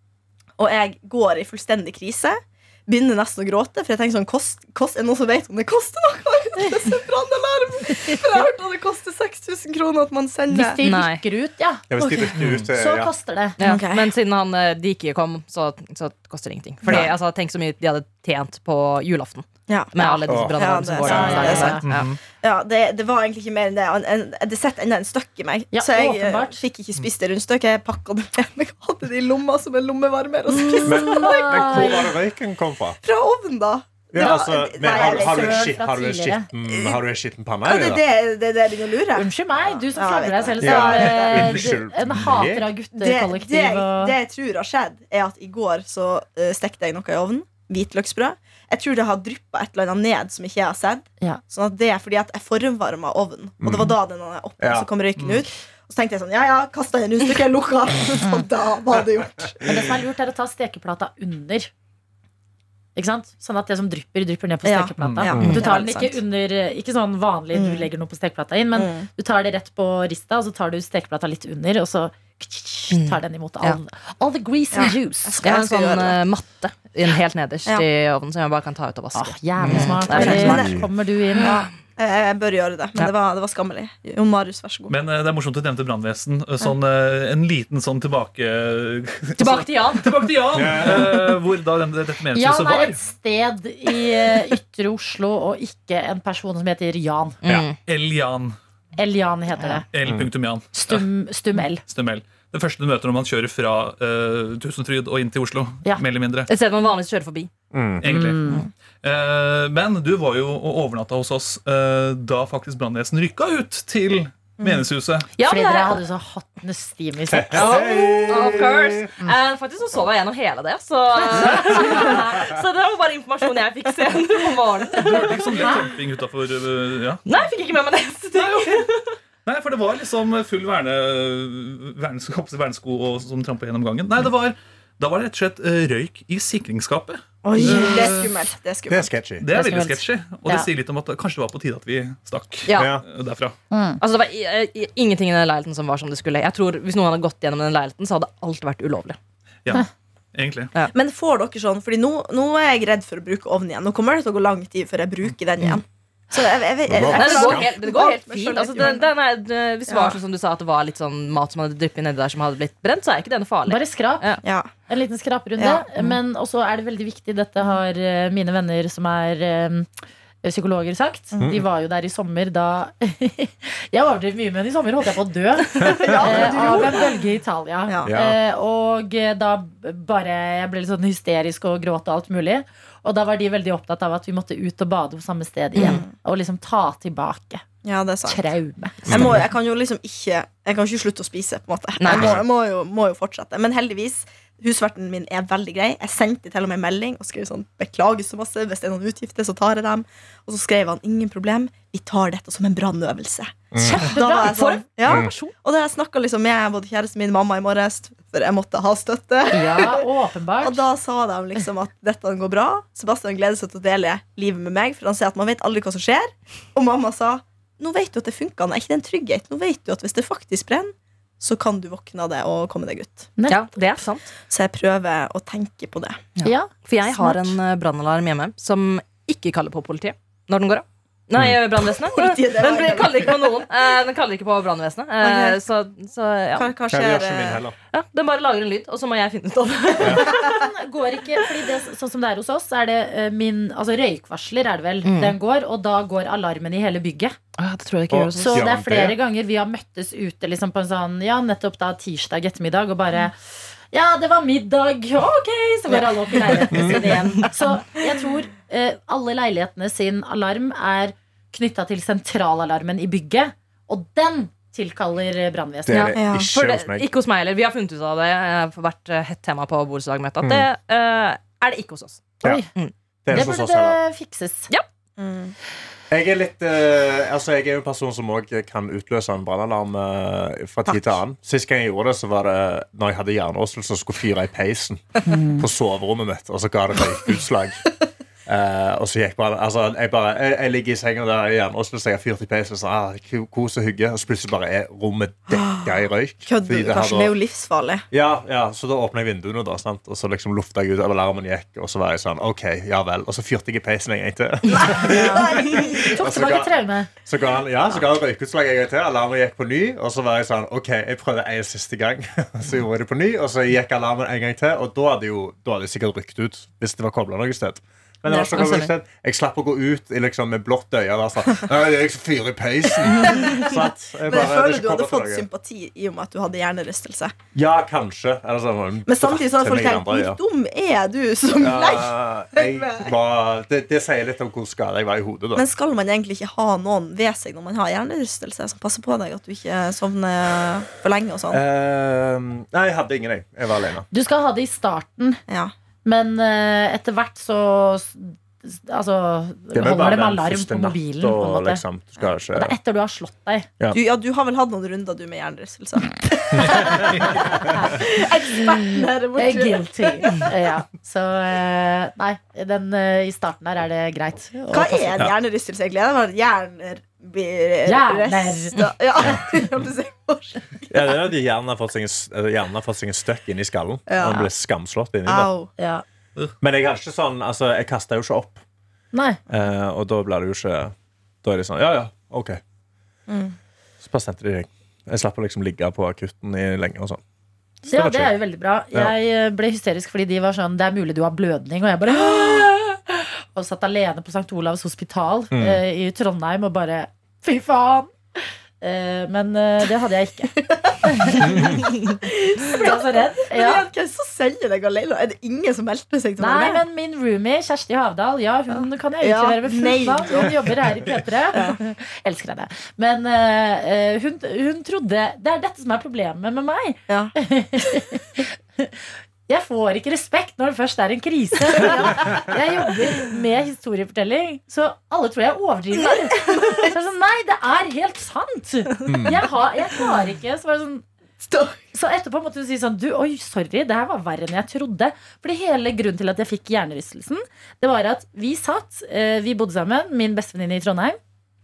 Og jeg går i fullstendig krise. Begynner nesten å gråte, for jeg tenker sånn kost, kost, Er det noen som vet om det koster noe? Det er så brannalarm! For jeg hørte at det koster 6000 kroner at man sender Hvis de Nei. rykker ut, ja, Ja, hvis de rykker ut, eh, så ja. koster det. Ja. Ok. Men siden han, eh, de ikke kom, så, så koster det ingenting. Fordi, altså, tenk så mye de hadde tjent på julaften. Ja. Med alle disse Ja, brannene det som er går sant, der. det er sant. Ja. Ja, det, det var egentlig ikke mer enn det. En- en- Det setter enda en støkk i meg. Ja, så jeg eh, åpenbart. fikk ikke spist det rundstykket. Jeg pakka det med meg, hadde det i lomma som en lommevarmer. Og spiste Men, men hvor Nei. var det røyken kom fra? fra ovnen, da. Det Ja, var- altså, men Nei, har, jeg har, du en ser fra skitten, har du en tidligere. skitten, har du en skitten panne? Ja, det er eller? det, det, er det jeg begynner å lure. Unnskyld meg, du som Ja, jeg flagger deg vet selv det. som Ja, eh, unnskyld. en hater av Det, det, guttekollektiv. jeg- og- det jeg tror har skjedd, er at i går så eh, stekte jeg noe i ovnen. Hvitløksbrød. Jeg tror det har dryppa et eller annet ned som ikke jeg har sett. Ja. Sånn at det er fordi at jeg formvarma ovnen, og det var da den var oppe, Ja. så kom røyken Mm. ut. Og så tenkte jeg sånn, ja ja, kasta den ut, stykket lukka. Så da var det gjort. Men det som er lurt, er å ta stekeplata under. Ikke sant? Sånn at det som drypper, drypper ned på Ja. Mm, stekeplata. Ja. Du tar Ja, den det er sant. ikke under Ikke sånn vanlig du Mm. legger noe på stekeplata inn, men Mm. du tar det rett på rista, og så tar du stekeplata litt under, og så tar den imot all, all the grease and juice. Mm. Ja, Jeg har jeg en skal sånn gjøre det. eh, matte i en helt nederst Ja. i ovnen som jeg bare kan ta ut og vaske. Åh, jævlig Mm. smart. Det er Eller, smart. der kommer du inn. Eh, Jeg bør gjøre det, men Ja. det, var, det var skammelig. Jon Marius, vær så god. Men eh, det er morsomt du nevnte brannvesen. Eh, Sånn, eh, en liten sånn tilbake... Tilbake til Jan. Tilbake til Jan! eh, hvor da den, dette Jan meningshuset er var. et sted i eh, ytre Oslo, og ikke en person som heter Jan. Ja. L-Jan. L-Jan heter det. Mm. L-punktum-Jan. Stum, stum L. Stemmer. Det første du møter når man kjører fra eh, Tusenfryd og inn til Oslo. Ja. Mer eller mindre. Et sted man vanligvis kjører forbi. egentlig. Eh, men du var jo og overnatta hos oss eh, da faktisk brannvesenet rykka ut til menighetshuset. Ja, Fordi det er- dere hadde så hattende stim i sekken. Of course. Eh, faktisk så sov jeg gjennom hele det, så, så det var bare informasjon jeg fikk senere på morgenen. Du hørte liksom litt tramping utenfor, eh, ja. Nei, jeg fikk ikke med meg det. Så det- Nei, for det var liksom full verne, vernesko, hoppsi, vernesko og, som trampa gjennom gangen. Nei, det var, da var det rett og slett eh, røyk i sikringsskapet. Oi, det er skummelt. Det er Det er skummelt. sketchy. Det er Det er veldig skummelt. sketsjy. Og det Ja. sier litt om at det kanskje det var på tide at vi stakk Ja. Ja. eh, derfra. Altså, det var i- i- ingenting i den leiligheten som var som det skulle. Jeg tror Hvis noen hadde gått gjennom den leiligheten, så hadde alt vært ulovlig. Ja, egentlig. Men får dere sånn, fordi nå, nå er jeg redd for å bruke ovnen igjen. Nå kommer det til å gå lang tid før jeg bruker den igjen. Så jeg, jeg, jeg, jeg, jeg, Nei, det, går helt, det går helt Jeg skjønner fint. Altså, ikke den, hvordan- den er, det- hvis det Ja. var sånn som du sa, at det var litt sånn mat som hadde dryppet nedi der, som hadde blitt brent, så er ikke den farlig. Bare skrap. ja. En liten skraprunde. Ja. Men også er det veldig viktig, dette har eh, mine venner som er eh, psykologer sagt. Mm. De var jo der i sommer da Jeg overdrev mye, men i sommer holdt jeg på å dø eh, av en bølge i Italia. Ja. Ja. Eh, og eh, da b- bare Jeg ble litt sånn hysterisk og gråt og alt mulig. Og da var de veldig opptatt av at vi måtte ut og bade på samme sted Mm. igjen. Og liksom ta tilbake ja, det er sant. traume. Jeg, må, jeg kan jo liksom ikke Jeg kan ikke slutte å spise, på en måte. Nei. Jeg må, jeg må, jo, må jo fortsette. Men heldigvis, husverten min er veldig grei. Jeg sendte til og med melding og skrev sånn 'Beklager så masse. Hvis det er noen utgifter, så tar jeg dem.' Og så skrev han 'Ingen problem. Vi tar dette som en brannøvelse'. Mm. Da var jeg sånn, ja. Og da har jeg snakka liksom med både kjæresten min og mamma i morges, for jeg måtte ha støtte. Ja, Og åpenbart. da sa de liksom at dette går bra. Sebastian gleder seg til å dele livet med meg, for han sier at man vet aldri hva som skjer. Og mamma sa nå vet du at det funka. Er ikke det en trygghet? Nå vet du at hvis det faktisk brenner, så kan du våkne av det og komme deg ut. Ja, det er sant. Så jeg prøver å tenke på det. Ja. For jeg har Smart. en eh, brannalarm hjemme som ikke kaller på politiet når den går av. Nei, brannvesenet. Politiet, det var Den blir- ikke- kaller ikke på noen. Eh, Den kaller ikke på brannvesenet. Eh, Ok. Så, så ja. Hva, hva Jeg skjer? gjør ikke min eh, heller. ja. Den bare lager en lyd, og så må jeg finne ut av det. går ikke, fordi det, sånn som det er hos oss, er det eh, min altså røykvarsler er det vel, Mm. den går, og da går alarmen i hele bygget. Det tror jeg ikke gjør hos oss. Så Ja, det er flere det. ganger vi har møttes ute liksom på en sånn, ja, nettopp da tirsdag ettermiddag, og bare ja, det var middag. Ok, så går alle opp i leiligheten sin igjen. Så jeg tror eh, alle leilighetene sin alarm er knytta til sentralalarmen i bygget, og den tilkaller eh, Det brannvesenet. er det Ja. ikke For det, hos meg. ikke hos meg heller. Vi har funnet ut av det. Det har vært eh, hett tema på borettslagmøtet. At Mm. det eh, er det ikke hos oss. Ja. Oi, Det er det hos oss burde heller. fikses. Mm. Jeg er litt eh, Altså, jeg er jo en person som også kan utløse en brannalarm eh, fra tid til annen. Sist gang jeg gjorde det, så var det når jeg hadde hjernerystelse og skulle fyre i peisen Mm. på soverommet mitt, og så ga det røykutslag. Eh, og så gikk bare Altså, jeg bare Jeg, jeg ligger i senga der i hjernerystelse, jeg har fyrt i peisen, sånn, ah, ko- kos og hygge, og så plutselig bare er rommet dekka i røyk. Kødder Fordi du, det har Karsten? Det da- er jo livsfarlig. ja, ja, så da åpna jeg vinduene, da, sant? og så liksom lufta jeg ut, og alarmen gikk. Og så var jeg sånn, ok, ja vel Og så fyrte jeg i peisen en gang til. Tok Altså, tilbake ga- traume. Så ga han, ja, så ga han røykutslag en gang til. Alarmen gikk på ny. Og så var jeg sånn, ok, jeg prøvde en siste gang. så gjorde jeg det på ny, og så gikk alarmen en gang til. Og da hadde jo da hadde jeg sikkert rykt ut hvis det var kobla noe sted. Men det var så Nei, altså. sorry. komplisert. jeg slapp å gå ut i, liksom, med blått øye. Og være sånn, Nei, det er jeg som fyrer i peisen. Så at Men jeg jeg bare- det er føler ikke du hadde kommet til fått noe. sympati i og med at du hadde hjernerystelse. Ja, kanskje. Eller sånn, Men samtidig så hadde folk dratt tenkt til meg hvor i andre øyet. dum er du som leik? Ja, jeg var, det, det sier litt om hvor skada jeg var i hodet. da Men skal man egentlig ikke ha noen ved seg når man har hjernerystelse, som passer på deg at du ikke sovner for lenge og sånn? Eh, Nei, jeg hadde ingen, jeg. Jeg var alene. Du skal ha det i starten, Ja. men eh, etter hvert så s- Altså, vel bare holder det med den alarm første på mobilen. natt På og en måte. liksom, du skal ikke- Det er etter du har slått deg. Du, ja, du har vel hatt noen runder, du, med hjernerystelse? Eksperten her Eh, borte. Guilty. Eh, ja. Så eh, nei, den, eh, i starten her er det greit. å Hva passe- er en hjernerystelse, egentlig? Det var hjerner... blir- Hjerner. resta- Ja, jeg holdt på å si forskjell. Ja, det er at Hjernen har fått seg en s- eh, hjernen har fått seg en støkk inni skallen. Ja. Og den ble skamslått inni. da. Au. Ja. Men jeg, har ikke sånn, altså, jeg kasta jo ikke opp. Nei. Eh, og da blir det jo ikke Da er de sånn Ja, ja, OK. Mm. Så bare sendte de deg. Jeg slapp å liksom ligge på akutten i lenge. og sånn Så ja, det var det er jo veldig bra. Ja. Jeg eh, ble hysterisk fordi de var sånn Det er mulig du har blødning. Og jeg bare Og satt alene på St. Olavs hospital eh, i Trondheim og bare Fy faen! Eh, men eh, det hadde jeg ikke. Jeg ble så redd. Men Ja. igjen, hvem som sender deg alene? Er det ingen som meldte seg til å Nei, være med? men min roomie, Kjersti Havdal, ja, hun kan jeg Ja, utlevere ved fullt nailed navn. Hun jobber her i P3. Elsker henne. Men eh, eh, hun, hun trodde Det er dette som er problemet med meg. Ja. Jeg får ikke respekt når det først er en krise. Jeg jobber med historiefortelling, så alle tror jeg overdriver. Så jeg er sånn, Nei, det er helt sant! Jeg, har, jeg klarer ikke. Så, var det sånn, så etterpå måtte hun si sånn du, Oi, sorry, det her var verre enn jeg trodde. Fordi hele grunnen til at jeg fikk hjernerystelsen, det var at vi satt, eh, vi bodde sammen, min bestevenninne i Trondheim,